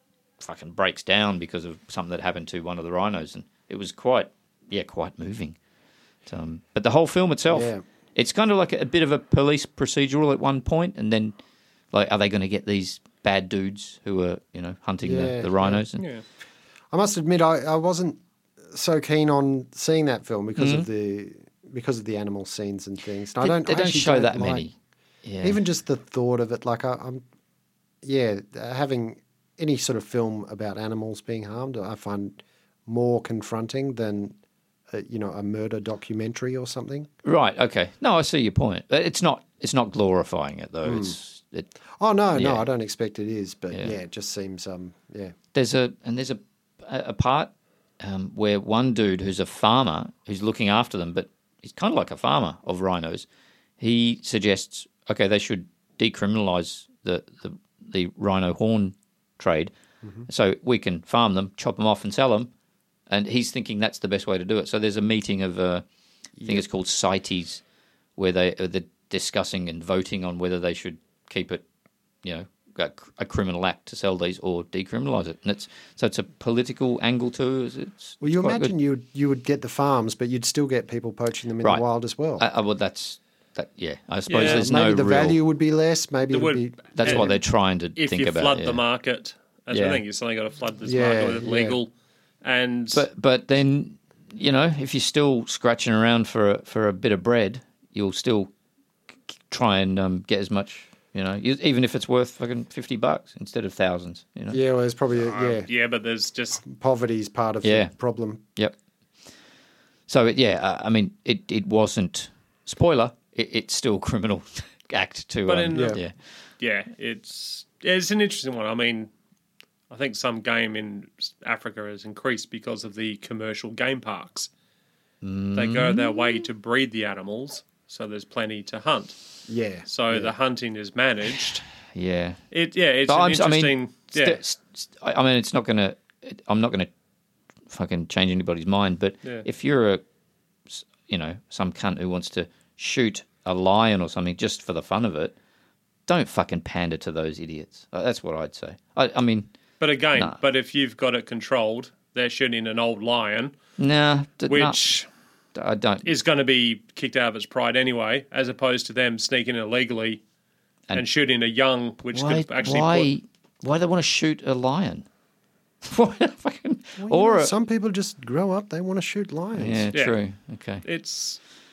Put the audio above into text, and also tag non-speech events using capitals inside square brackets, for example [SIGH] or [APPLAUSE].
fucking breaks down because of something that happened to one of the rhinos, and it was quite yeah quite moving. But, um, but the whole film itself, Yeah. it's kind of like a, a bit of a police procedural at one point, and then like, are they going to get these bad dudes who are you know hunting Yeah, the, the rhinos? And, Yeah. [LAUGHS] I must admit, I, I wasn't so keen on seeing that film because of the because of the animal scenes and things. And Hmm. I They, don't. they I don't actually show don't that like- many. Yeah. Even just the thought of it, like I, I'm, yeah, having any sort of film about animals being harmed, I find more confronting than, uh, you know, a murder documentary or something. Right. Okay. No, I see your point. But It's not. It's not glorifying it Hmm. though. It's. It, Oh no, Yeah. no, I don't expect it is, but Yeah. yeah, it just seems, um, yeah, there's a and there's a a part um, where one dude who's a farmer who's looking after them, but he's kind of like a farmer of rhinos. He suggests, okay, they should decriminalize the the, the rhino horn trade, so we can farm them, chop them off, and sell them. And he's thinking that's the best way to do it. So there's a meeting of, uh, I think it's called CITES, where they uh, they're discussing and voting on whether they should keep it, you know, a, cr- a criminal act to sell these or decriminalise it. And it's so it's a political angle too. It's, it's Well, you quite good. imagine you would- you would get the farms, but you'd still get people poaching them in Right. the wild as well. Uh, uh, well, that's that. Yeah, I suppose Yeah. there's maybe no the real. value would be less. Maybe it There would would- be. That's why And they're trying to if think you about. flood yeah. the market. That's Yeah. the thing. You suddenly got to flood this Yeah, market with yeah. legal and But but then you know if you're still scratching around for a, for a bit of bread, you'll still k- k- try and um, get as much. You know, e- even if it's worth fucking fifty bucks instead of thousands. You know. Yeah, well, there's probably yeah. yeah, but there's just Poverty is part of Yeah. the problem. Yep. So it, yeah, uh, I mean, it it wasn't spoiler. It, it's still criminal [LAUGHS] act to. But um, in- yeah. Yeah. yeah, it's it's an interesting one. I mean, I think some game in Africa has increased because of the commercial game parks. They go Mm. their way to breed the animals, so there's plenty to hunt. Yeah. So the hunting is managed. yeah. It yeah, it's But an I'm, I interesting. mean, yeah, st- st- st- I I mean, it's not gonna. it- I'm not gonna fucking change anybody's mind. But Yeah. if you're a, s- you know, some cunt who wants to shoot a lion or something just for the fun of it, don't fucking pander to those idiots. Uh, That's what I'd say. I, I mean, but again, nah. but if you've got it controlled, they're shooting an old lion, nah, d- nah, which. I don't. is going to be kicked out of its pride anyway, as opposed to them sneaking illegally and, And- shooting a young, which why? could actually Why? Why they want to shoot a lion? [LAUGHS] Why the fucking or a, some people just grow up; they want to shoot lions. yeah, Yeah. true. Okay. put it's